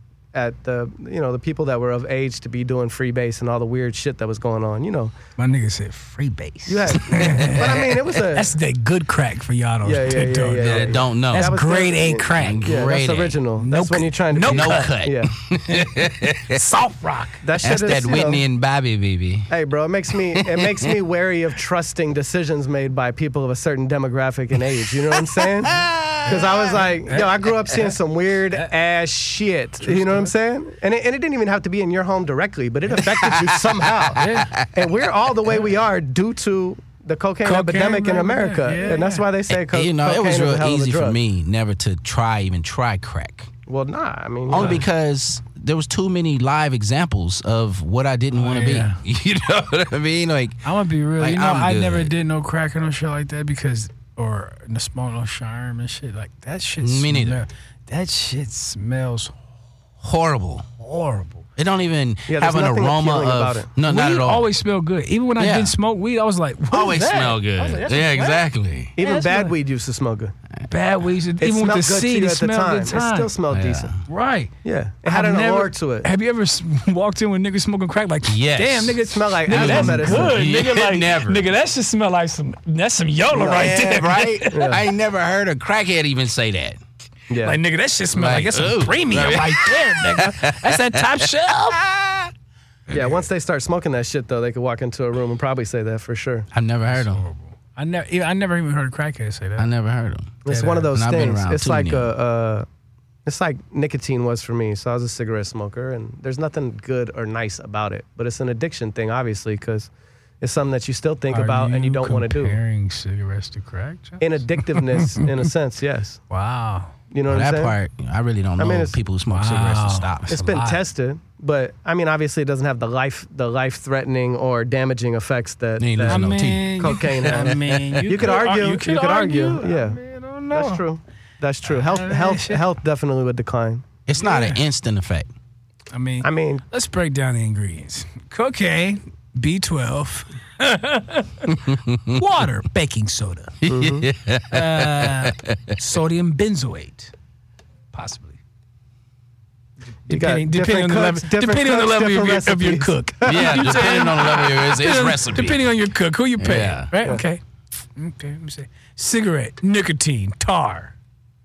at the you know the people that were of age to be doing free base and all the weird shit that was going on. You know, My nigga said free base. you had. but I mean, it was a That's the good crack for y'all on Yeah, yeah, yeah, TikTok. yeah, That yeah. don't know. That's That was grade the- A crack. yeah, Grade that's Oh. A. original. that's when cut. you're trying to No be no cut. Yeah, Soft rock. that shit That's is, that you know- Whitney and Bobby, baby. Hey, bro, it makes me it makes me wary of trusting decisions made by people of a certain demographic and age. You know what I'm saying? Because I was like, yo, I grew up seeing some weird ass shit. You know what I'm saying? And it, and it didn't even have to be in your home directly, but it affected you somehow. And we're all the way we are due to the cocaine, Cocaine, epidemic in right, America, yeah, and that's yeah. why they say co- you know, it cocaine was is a real hell of a easy for drug. me never to try even try crack. Well, nah, I mean, Only you know. because there was too many live examples of what I didn't want to yeah. be. You know what I mean? Like I'm gonna be real. Like, you know, I'm i never good. did no crack or no shit like that because, or no smoke, no sherm and shit like that. Shit. Me neither. smell- That shit smells horrible. horrible. It don't even Yeah, have there's an nothing aroma appealing about of it. no, not weed at all. always smell good. Even when I Yeah. didn't smoke weed, I was like, what is always that? smell good. I was like, that's yeah, a crack. exactly. even that's bad what- weed used to smell good. Bad weeds. It even with smelled the good seed, to you it at the smelled time. good time. It still smelled Yeah. decent. right. Yeah, it had I've an never- allure to it. Have you ever s- walked in with niggas smoking crack? Like, Yes. damn, nigga, It smelled like nigga, animal that's medicine. good, nigga. Yeah, Like, never. nigga, that shit smell like some. That's some Yola right Yeah, there, right? I ain't never heard a crackhead even say that. Yeah. Like, nigga, that shit smell like, Like, it's ooh. some premium Right. right there, nigga. That's that top shelf. Yeah, once they start smoking that shit, though, they could walk into a room and probably say that for sure. I've never heard him. I never, e, I never even heard a crackhead say I that. never heard him. It's one of those And I've been things. around It's too like many a, of uh, it's like nicotine was for me. So I was a cigarette smoker, and there's nothing good or nice about it. But it's an addiction thing, obviously, because it's something that you still think about and you don't want to do. Comparing cigarettes to crack. Jones? In addictiveness, in a sense, yes. wow. You know what I'm that saying? part, I really don't know mean, it's- people who smoke cigarettes Wow. and stop. it's a been lot. tested, but I mean, obviously, it doesn't have the life, the life-threatening or damaging effects that. Ain't that- losing no you- Cocaine. I mean, you, could argue, you could argue, yeah. I mean, I don't know. that's true. That's true. Health, mean, health, shit. health definitely would decline. It's not an instant effect. I mean, I mean, let's break down the ingredients: cocaine, B twelve, water, baking soda, Mm-hmm. uh, sodium benzoate, possibly. you got Depending, different depending on the cooks, level, different depending on the cooks, level of your, different of your recipes. cook. Yeah, You depending on saying? the level you're is, it's Depending- recipe. Depending on your cook, who you paying, Yeah. right? Okay. Okay, let me see. Cigarette, nicotine, tar.